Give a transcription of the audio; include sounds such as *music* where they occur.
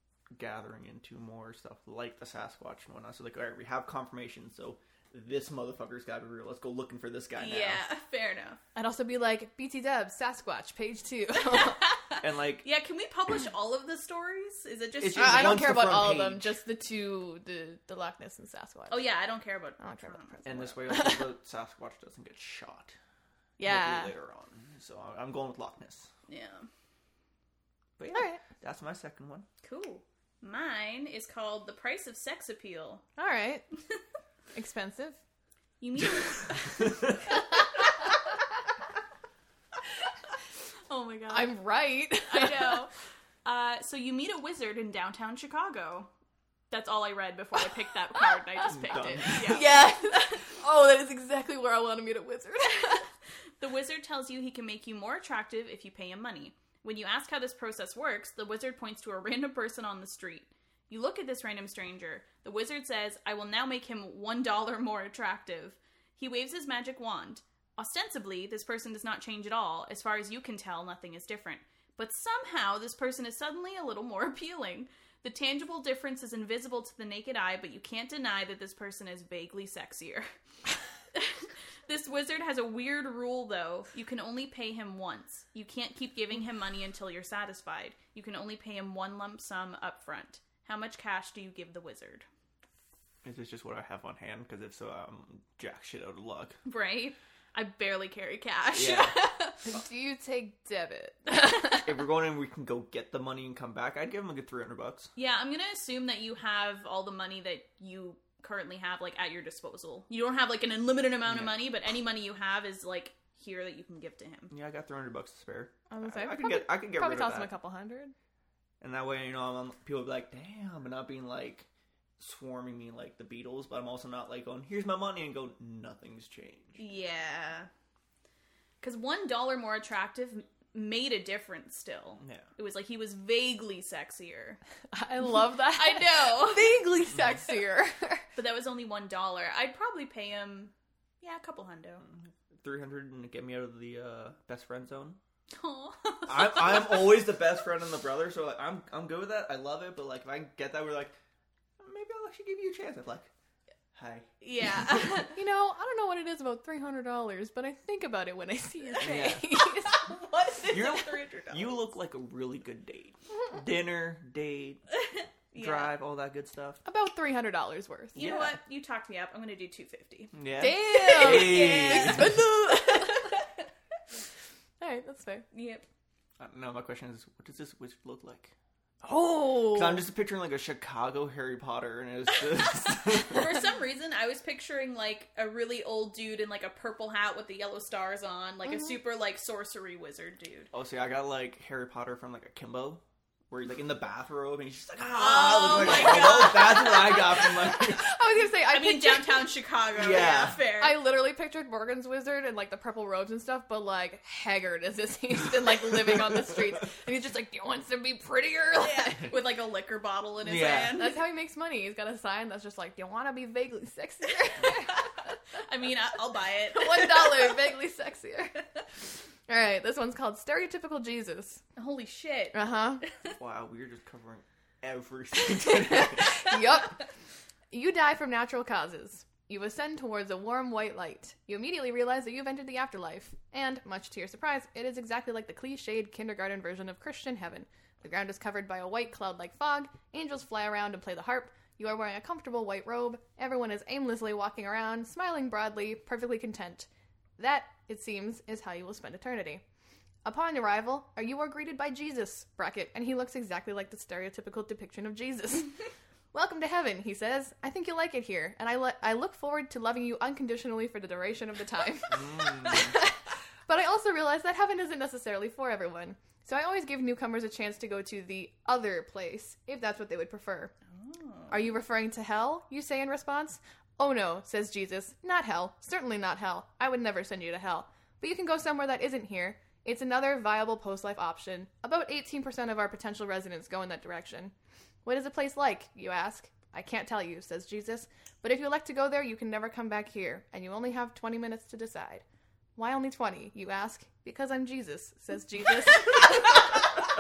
gathering into more stuff like the Sasquatch and whatnot. So like, all right, we have confirmation. So this motherfucker's got to be real. Let's go looking for this guy now. Yeah, *laughs* fair enough. I'd also be like BT Dub Sasquatch *laughs* page two. *laughs* And like, Yeah, can we publish all of the stories? Is it just? It's just- I, I don't One's care the about front all of them, page. just the two, the the Loch Ness and Sasquatch. oh yeah, I don't care about. I don't care about the Toronto. president. and this way, also the *laughs* Sasquatch doesn't get shot. yeah. Later on, so I- I'm going with Loch Ness. Yeah, But yeah, All right, that's my second one. cool. Mine is called "The Price of Sex Appeal." all right. *laughs* Expensive. You *laughs* mean? *laughs* oh my god! I'm right. *laughs* I know. Uh, so you meet a wizard in downtown Chicago. That's all I read before I picked that card, and I just picked Done. it. Yeah. yes. *laughs* Oh, that is exactly where I want to meet *laughs* a wizard. The wizard tells you he can make you more attractive if you pay him money. When you ask how this process works, the wizard points to a random person on the street. You look at this random stranger. The wizard says, I will now make him $1 more attractive. He waves his magic wand. Ostensibly, this person does not change at all. As far as you can tell, nothing is different. But somehow, this person is suddenly a little more *laughs* appealing. The tangible difference is invisible to the naked eye, but you can't deny that this person is vaguely sexier. *laughs* This wizard has a weird rule, though. You can only pay him once. You can't keep giving him money until you're satisfied. You can only pay him one lump sum up front. How much cash do you give the wizard? *laughs* Is this just what I have on hand? Because if so, I'm jack shit out of luck. Right? I barely carry cash. Do you take debit? *laughs* if we're going in, we can go get the money and come back. I'd give him a good three hundred bucks. *laughs* yeah, I'm going to assume that you have all the money that you currently have like at your disposal. You don't have like an unlimited amount of Yeah. money, but any money you have is like here that you can give to him. Yeah, I got three hundred bucks to spare. I was gonna say, I, I'd I could probably- get. I could get Probably rid toss of him that. a couple hundred. And that way, you know, I'm, people will be like, damn, and not being like swarming me like the Beatles, but I'm also not like going, here's my money and go, nothing's E changed. Yeah. Because one dollar more attractive m- made a difference still. Yeah. It was like he was vaguely sexier. I love that. I *laughs* know. Vaguely *laughs* sexier. But that was only one dollar. I'd probably pay him, yeah, a couple hundo. 300 and get me out of the uh, best friend zone. Aw. I'm, I'm always the best friend and the brother, so like, I'm, I'm good with that. I love it, but like, if I get that, we're like, maybe I'll actually give you a chance. I'm like, hi. *laughs* yeah. *laughs* you know, I don't know what it is about three hundred dollars, but I think about it when I see his Yeah. face. *laughs* what is it? You're- three hundred dollars? You look like a really good date. Dinner, date, drive, all that good stuff. about three hundred dollars worth. You know Yeah. what? You talked me up. I'm gonna do two fifty. Yeah. Damn. Hey. *laughs* *laughs* All right, that's fair. Yep. Uh, No, my question is, what does this wizard look like? Oh, So I'm just picturing like a Chicago Harry Potter, and it's just *laughs* For some reason, I was picturing like a really old dude in like a purple hat with the yellow stars on, like Mm-hmm. a super like sorcery wizard dude. oh, see, I got like Harry Potter from like Akimbo, where he's like in the bathrobe and he's just like ah, Oh my looking like a god, that's what I got from like I was gonna say. I, I mean, pictured- downtown Chicago. Yeah, *laughs* Yeah. fair. I literally pictured Morgan's wizard and like the purple robes and stuff, but like haggard as this he's been like living on the streets, and he's just like, "You want to be prettier?" Yeah, *laughs* with like a liquor bottle in his Yeah. hand. *laughs* That's how he makes money. He's got a sign that's just like, "You want to be *laughs* vaguely sexier?" I mean, I, I'll buy it. *laughs* One dollar, vaguely sexier. *laughs* All right, this one's called stereotypical Jesus. Holy shit. Uh huh. wow, we were just covering *laughs* *laughs* everything. yup. You die from natural causes. You ascend towards a warm white light. You immediately realize that you've entered the afterlife. And, much to your surprise, it is exactly like the cliched kindergarten version of Christian heaven. The ground is covered by a white cloud like fog. Angels fly around and play the harp. You are wearing a comfortable white robe. Everyone is aimlessly walking around, smiling broadly, perfectly content. That, it seems, is how you will spend eternity. Upon arrival, you are greeted by Jesus, bracket, and he looks exactly like the stereotypical depiction of Jesus. *laughs* Welcome to heaven, he says. I think you'll like it here, and I, lo- I look forward to loving you unconditionally for the *laughs* duration of the time. but I also realize that heaven isn't necessarily for everyone. So I always give newcomers a chance to go to the other place if that's what they would prefer. Are you referring to hell? You say in response. Oh no, says Jesus. Not hell. Certainly not hell. I would never send you to hell. But you can go somewhere that isn't here. It's another viable post life option. About 18% of our potential residents go in that direction. What is the place like? You ask. I can't tell you, says Jesus. But if you elect to go there, you can never come back here, and you only have 20 minutes to decide. Why only 20? You ask. Because I'm Jesus, says Jesus.